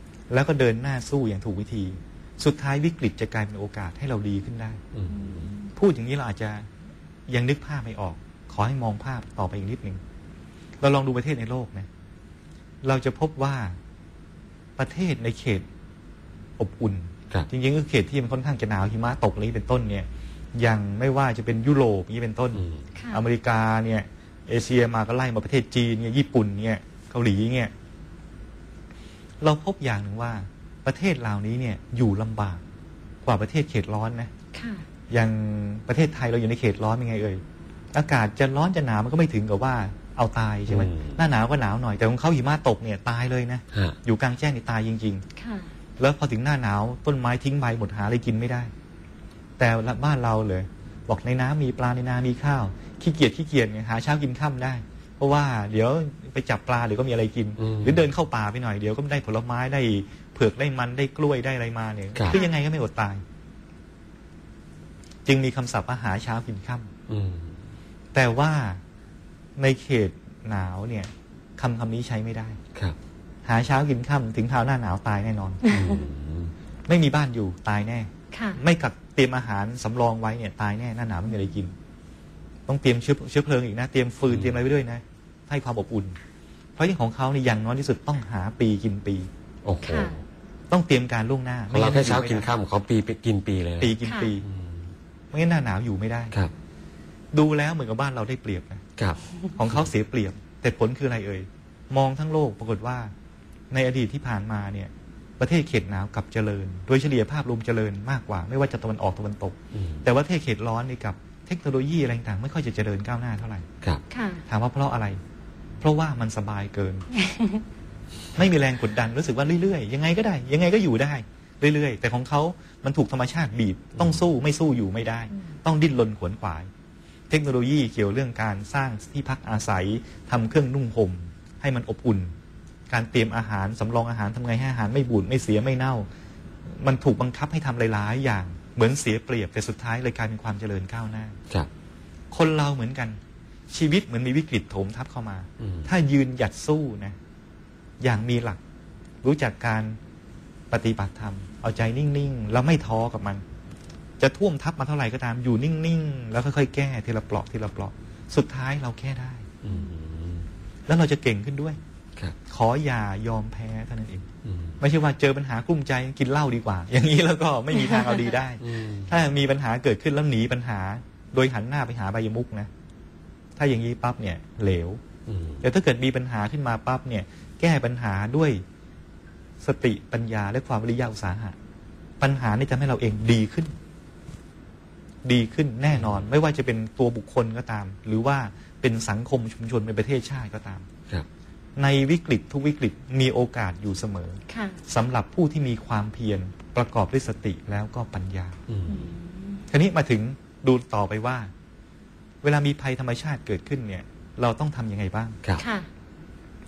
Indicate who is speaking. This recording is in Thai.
Speaker 1: แล้วก็เดินหน้าสู้อย่างถูกวิธี สุดท้ายวิกฤตจะกลายเป็นโอกาสให้เราดีขึ้นได้
Speaker 2: อืม
Speaker 1: พูดอย่างนี้เราอาจจะยังนึกภาพไม่ออก ขอให้มองภาพต่อไปอีกนิดหนึ่งเราลองดูประเทศในโลกนะเราจะพบว่าประเทศในเขตอบอุ่น
Speaker 2: ครับ
Speaker 1: จริงๆก็เขตที่มันค่อนข้างจะหนาวหิมะตกอะไรนี้เป็นต้นเนี่ยอย่างไม่ว่าจะเป็นยุโรปนี้เป็นต้น
Speaker 2: อืม
Speaker 3: ค่ะ
Speaker 1: อเมริกาเนี่ย เอเชียมาก็ไล่มาประเทศจีนเนี่ยญี่ปุ่นเนี่ยเกาหลีเนี่ยเราพบอย่างหนึ่งว่าประเทศเหล่านี้เนี่ยอยู่ลำบากกว่าประเทศเขตร้อนนะ
Speaker 3: ค่ะ
Speaker 1: อย่างประเทศไทยเราอยู่ในเขตร้อนเป็นไงเอ่ยอากาศจะร้อนจะหนาวมันก็ไม่ถึงกับว่าเอาตายใช่ไหม
Speaker 2: อืม
Speaker 1: หน้าหนาวก็หนาวหน่อยแต่ของเขาหิมะตกเนี่ยตายเลยนะ
Speaker 2: ฮะ
Speaker 1: อยู่กลางแจ้งนี่ตายจริง
Speaker 3: ค่ะ
Speaker 1: ๆแล้วพอถึงหน้าหนาวต้นไม้ทิ้งใบหมดหาอะไรกินไม่ได้ แต่ละบ้านเราเลย บอกในน้ำมีปลาในนามีข้าวขี้เกียจขี้เกียจเนี่ยหาเช้ากินค่ำได้ เพราะว่าเดี๋ยวไปจับปลาเดี๋ยวก็มีอะไรกิน
Speaker 2: อืม
Speaker 1: หรือเดินเข้าป่าไปหน่อยเดี๋ยวก็ได้ผลไม้ได้เผือกได้มันได้กล้วยได้อะไรมาเนี่ย
Speaker 2: ครับ
Speaker 1: คือยังไงก็ไม่อดตาย จึงมีคำศัพท์ว่าหาเช้ากินค่ำ
Speaker 2: อืม
Speaker 1: แต่ว่าในเขตหนาวเนี่ยคำคำนี้ใช้ไม่ได้
Speaker 2: ครับ
Speaker 1: หาเช้ากินค่ำถึงคราวหน้าหนาวตายแน่นอน
Speaker 2: อืม
Speaker 1: ไม่มีบ้านอยู่ตายแน่
Speaker 3: ค่ะ
Speaker 1: ไม่กักเตรียมอาหารสำรองไว้เนี่ยตายแน่หน้าหนาวไม่มีอะไรกิน ต้องเตรียมเชื้อเชื้อเพลิงอีกนะเตรียมฟืนเตรียมอะไรไว้ด้วยนะให้ความอบอุ่น เพราะที่ของเขาเนี่ยอย่างน้อยที่สุดต้องหาปีกินปี
Speaker 2: โอ้โห
Speaker 3: ค่ะ
Speaker 1: ต้องเตรียมการล่วงหน้า
Speaker 2: ของเราแค่เช้า
Speaker 1: ไม่
Speaker 2: กิน
Speaker 1: งั้
Speaker 2: ข้าวของเขาปีไปกินปีเลยนะ
Speaker 1: ปีกินปี
Speaker 2: อืม
Speaker 1: ไม่งั้นหน้าหนาวอยู่ไม่ได้
Speaker 2: ครับ
Speaker 1: ดูแล้วเหมือนกับบ้านเราได้เปรียบนะ
Speaker 2: ครับ
Speaker 1: ของเขาเสียเปรียบ แต่ผลคืออะไรเอ่ยมองทั้งโลกปรากฏว่า ในอดีตที่ผ่านมาเนี่ย ประเทศเขตหนาวกลับเจริญ โดยเฉลี่ยภาพรวมเจริญมากกว่า ไม่ว่าจะตะวันออกตะวันตก
Speaker 2: อืม
Speaker 1: แต่ว่าประเทศเขตร้อนนี่กับเทคโนโลยีอะไรต่างๆไม่ค่อยจะเจริญก้าวหน้าเท่าไหร่
Speaker 2: ครับ
Speaker 3: ค่ะ
Speaker 1: ถามว่าเพราะอะไร เพราะว่ามันสบายเกิน ไม่มีแรงกดดันรู้สึกว่าเรื่อยๆยังไงก็ได้ ยังไงก็อยู่ได้เรื่อยๆ แต่ของเขามันถูกธรรมชาติบีบ ต้องสู้ไม่สู้อยู่ไม่ได้ ต้องดิ้นรนขวนขวาย เทคโนโลยีเกี่ยวเรื่องการสร้างที่พักอาศัยทำเครื่องนุ่งห่มให้มันอบอุ่น การเตรียมอาหารสำรองอาหารทำไงให้อาหารไม่บูดไม่เสียไม่เน่า มันถูกบังคับให้ทำหลายๆ อย่างเหมือนเสียเปรียบแต่สุดท้ายเลยกลายเป็นความเจริญก้าวหน้า
Speaker 2: ครับ
Speaker 1: คนเราเหมือนกัน ชีวิตเหมือนมีวิกฤตโถมทับเข้ามา
Speaker 2: อืม
Speaker 1: ถ้ายืนหยัดสู้นะ อย่างมีหลัก รู้จักการปฏิบัติธรรม เอาใจนิ่งๆ แล้วไม่ท้อกับมัน จะท่วมทับมาเท่าไหร่ก็ตามอยู่นิ่งๆ แล้วค่อยๆแก้ทีละเปลาะทีละเปลาะสุดท้ายเราแก้ได้
Speaker 2: อืม
Speaker 1: แล้วเราจะเก่งขึ้นด้วย
Speaker 2: ครับ
Speaker 1: ขออย่ายอมแพ้เท่านั้นเอง
Speaker 2: อืม
Speaker 1: ไม่ใช่ว่าเจอปัญหากลุ้มใจกินเหล้าดีกว่า อย่างนี้แล้วก็ไม่มีทางเอาดีได้
Speaker 2: อืม
Speaker 1: ถ้ามีปัญหาเกิดขึ้นแล้วหนีปัญหา โดยหันหน้าไปหาใบายมุกนะ ถ้าอย่างนี้ปั๊บเนี่ยเหลว
Speaker 2: อืม
Speaker 1: แต่ถ้าเกิดมีปัญหาขึ้นมาปั๊บเนี่ย แก้ปัญหาด้วยสติปัญญาและความวิริยะอุตสาหะ ปัญหานี่จะให้เราเองดีขึ้น ดีขึ้นแน่นอน ไม่ว่าจะเป็นตัวบุคคลก็ตาม หรือว่าเป็นสังคมชุมชนเป็นประเทศชาติก็ตาม
Speaker 2: ครับ
Speaker 1: ในวิกฤตทุกวิกฤตมีโอกาสอยู่เสมอ
Speaker 3: ค่ะ
Speaker 1: สำหรับผู้ที่มีความเพียรประกอบด้วยสติแล้วก็ปัญญา
Speaker 2: อืม
Speaker 1: ทีนี้มาถึงดูต่อไปว่า เวลามีภัยธรรมชาติเกิดขึ้นเนี่ย เราต้องทำยังไงบ้าง
Speaker 2: ครับ
Speaker 3: ค่ะ